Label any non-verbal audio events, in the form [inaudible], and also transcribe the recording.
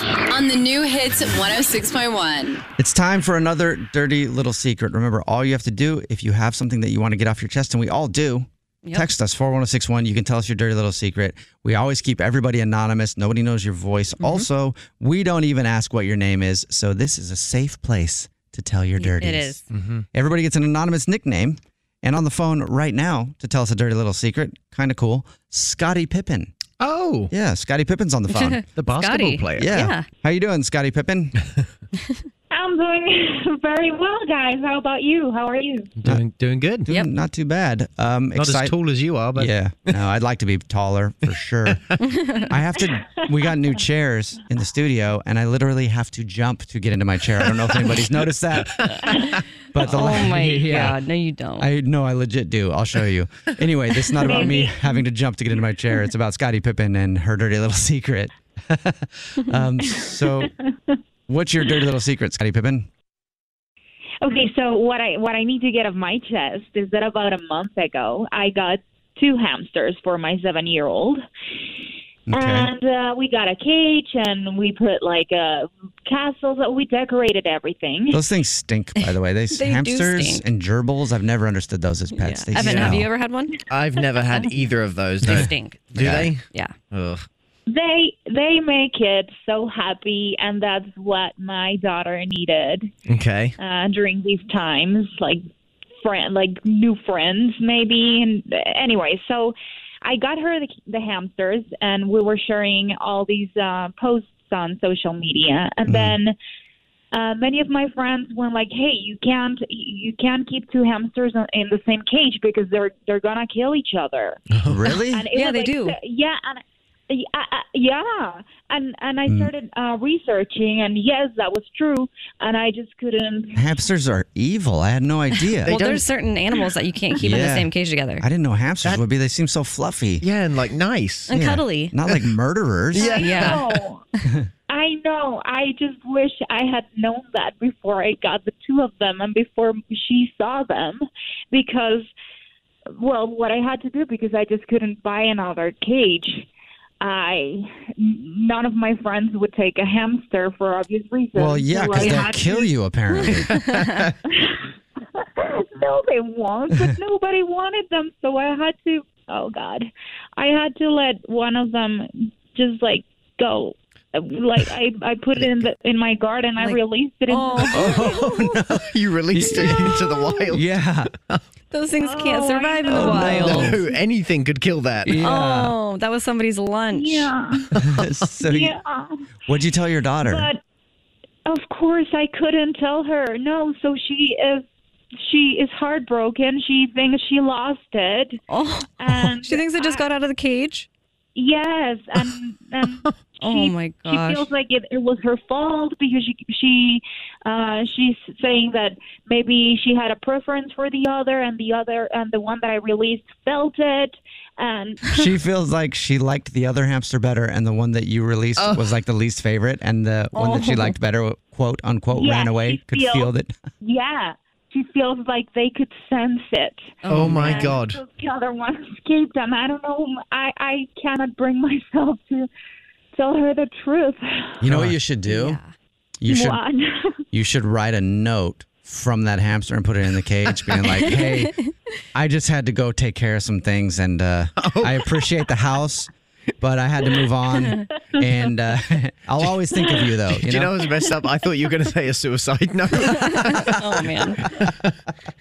On the new hits 106.1. It's time for another dirty little secret. Remember, all you have to do if you have something that you want to get off your chest, and we all do, Yep. text us 41061. You can tell us your dirty little secret. We always keep everybody anonymous. Nobody knows your voice. Mm-hmm. Also, we don't even ask what your name is. So this is a safe place to tell your dirties. It is. Mm-hmm. Everybody gets an anonymous nickname. And on the phone right now to tell us a dirty little secret, kind of cool, Scotty Pippen. Oh. Yeah, Scotty Pippen's on the phone. [laughs] The basketball Scotty. player. Yeah. Yeah. How you doing, Scotty Pippen? I'm doing [laughs] very well, guys. How about you? How are you? Doing doing good. Doing not too bad. Um, Not as tall as you are, but- yeah. [laughs] No, I'd like to be taller for sure. [laughs] I have to. We got new chairs in the studio, and I literally have to jump to get into my chair. I don't know [laughs] if anybody's noticed that, but the oh la- my [laughs] yeah. god, no, you don't. I know I legit do. I'll show you. Anyway, this is not about me Maybe. having to jump to get into my chair. It's about Scottie Pippen and her dirty little [laughs] secret. um, so, what's your dirty little secret, Scottie Pippen? Okay, so what I what I need to get off my chest is that about a month ago I got two hamsters for my seven year old. And uh, we got a cage and we put like uh, castles. We decorated Mm. everything. Those things stink, [laughs] by the way. They, They do hamsters stink. and gerbils. I've never understood those as pets. They Evan, smell. have you ever had one? I've [laughs] never had either of those. They no. stink. Do Yeah. they? [laughs] Yeah. Ugh. They they make kids so happy, and that's what my daughter needed. [laughs] Okay. uh, during these times, like friend, like new friends, maybe. And anyway, so I got her the, the hamsters, and we were sharing all these uh, posts on social media, and then. Uh, many of my friends were like, "Hey, you can't, you can't keep two hamsters in- in the same cage because they're they're gonna kill each other." Really? And it Yeah, was they like, do. so- Yeah, and yeah, uh, yeah, and and I started uh, researching, and yes, that was true, and I just couldn't. Hamsters are evil. I had no idea. well, there's certain animals that you can't keep in the Yeah. same cage together. I didn't know hamsters would be. They seem so fluffy. Yeah, and like nice And cuddly. Not like [laughs] murderers. [laughs] I know. I know. I just wish I had known that before I got the two of them and before she saw them, because, well, what I had to do because I just couldn't buy another cage. I n- none of my friends would take a hamster for obvious reasons. Well, yeah, so because I they'll had to- kill you apparently. no, they won't. But [laughs] nobody wanted them, so I had to. Oh God, I had to let one of them just like go. Like I, I put it in the in my garden. I released it. [laughs] Oh. you released it into the wild. Yeah. Those things can't Oh, I survive in the know. wild. No, anything could kill that. Oh, that was somebody's lunch. Yeah. [laughs] so, you- yeah. what'd you tell your daughter? But of course, I couldn't tell her no. So she is she is heartbroken. She thinks she lost it. Oh, and she thinks it just got out of the cage. Yes, and, [laughs] and she, Oh my she gosh. feels like it, it was her fault because she she uh, she's saying that maybe she had a preference for the other, and the other and the one that I released felt it, and she feels like she liked the other hamster better, and the one that you released Oh. was like the least favorite, and the one that she Oh. liked better, quote unquote, Yeah, ran away. she Could feels- feel that. yeah. She feels like they could sense it. Oh, my And God. so The other one escaped, and I don't know. I I cannot bring myself to tell her the truth. You know what you should do? You should What? you should write a note from that hamster and put it in the cage, [laughs] [laughs] being like, "Hey, I just had to go take care of some things, and uh, Oh. I appreciate the house." But I had to move on, and uh, [laughs] I'll always think of you, though. [laughs] You Do you know what's messed up? I thought you were going to say a suicide [laughs] [laughs] note. [laughs] oh man.